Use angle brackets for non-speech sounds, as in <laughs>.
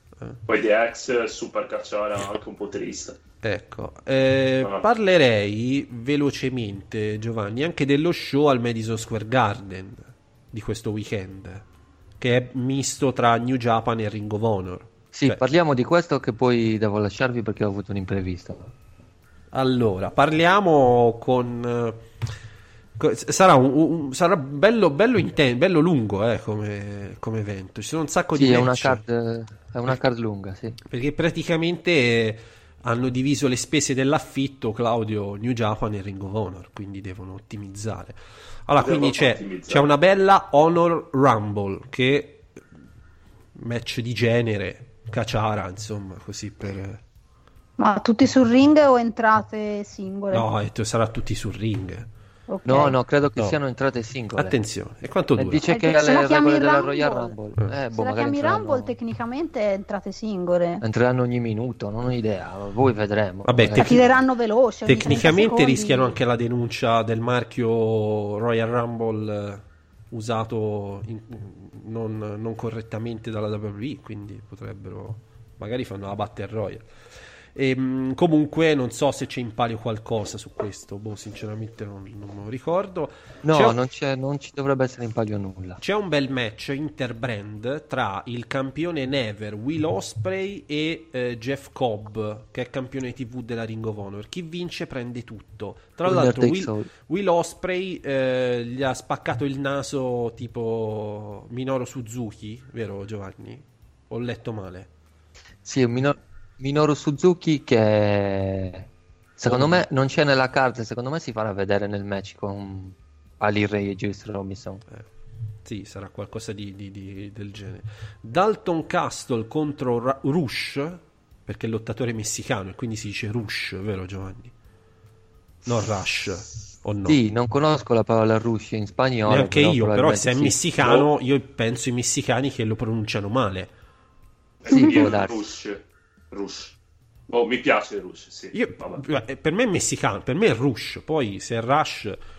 Eh. Poi The X, super cacciara, <laughs> anche un po' triste. Ecco, eh, Ah. parlerei velocemente, Giovanni, anche dello show al Madison Square Garden di questo weekend, che è misto tra New Japan e Ring of Honor. Sì, Cioè, parliamo di questo che poi devo lasciarvi perché ho avuto un imprevisto. Allora, parliamo con... co- sarà, un, un- sarà bello, bello, inten- bello lungo eh, come, come evento, ci sono un sacco Sì, di è una, match. card, è una card lunga, sì. Perché praticamente hanno diviso le spese dell'affitto, Claudio, New Japan e Ring of Honor, quindi devono ottimizzare. Allora, Devono quindi c'è, ottimizzare. c'è una bella Honor Rumble, che match di genere, caciara, insomma, così per... Ma tutti sul ring o entrate singole? No, e tu- sarà tutti sul ring. Ok. No, no, credo che No. siano entrate singole. Attenzione, e quanto E dura? dice Eh, che se la le chiami regole della Rumble- Royal Rumble. Eh. Eh, boh, Se la chiami entreranno- Rumble tecnicamente è entrate singole. entreranno ogni minuto, non ho idea. Voi vedremo. Vabbè, La tireranno veloce. ogni 30 Tecnicamente rischiano anche la denuncia del marchio Royal Rumble eh, usato in- non, non correttamente dalla WWE, quindi potrebbero magari fanno la Battle Royale. Ehm, comunque non so se c'è in palio qualcosa su questo, boh, sinceramente non, non me lo ricordo. No, C'è- non, c'è, non ci dovrebbe essere in palio nulla. c'è un bel match interbrand tra il campione Never, Will Osprey e eh, Jeff Cobb, che è campione TV della Ring of Honor. Chi vince prende tutto. Tra l'altro, Will. Will Osprey eh, gli ha spaccato il naso tipo Minoru Suzuki, vero Giovanni? Ho letto male. Sì, un Mino- Minoru Suzuki che secondo Oh. me non c'è nella carta, secondo me si farà vedere nel match con Ali Ray e Juice Robinson. Eh, sì, sarà qualcosa di, di- di- del genere. Dalton Castle contro Ra- Rush, perché è lottatore messicano e quindi si dice Rush, vero Giovanni? Non Rush, o no? Sì, non conosco la parola rush in spagnolo. Neanche io, però se è sì. messicano, io penso ai messicani che lo pronunciano male. Sì, può darsi. Rush. Rush. Oh, mi piace Rush, sì. Io- Vabbè. eh, per me è messicano, per me è Rush, poi se è Rush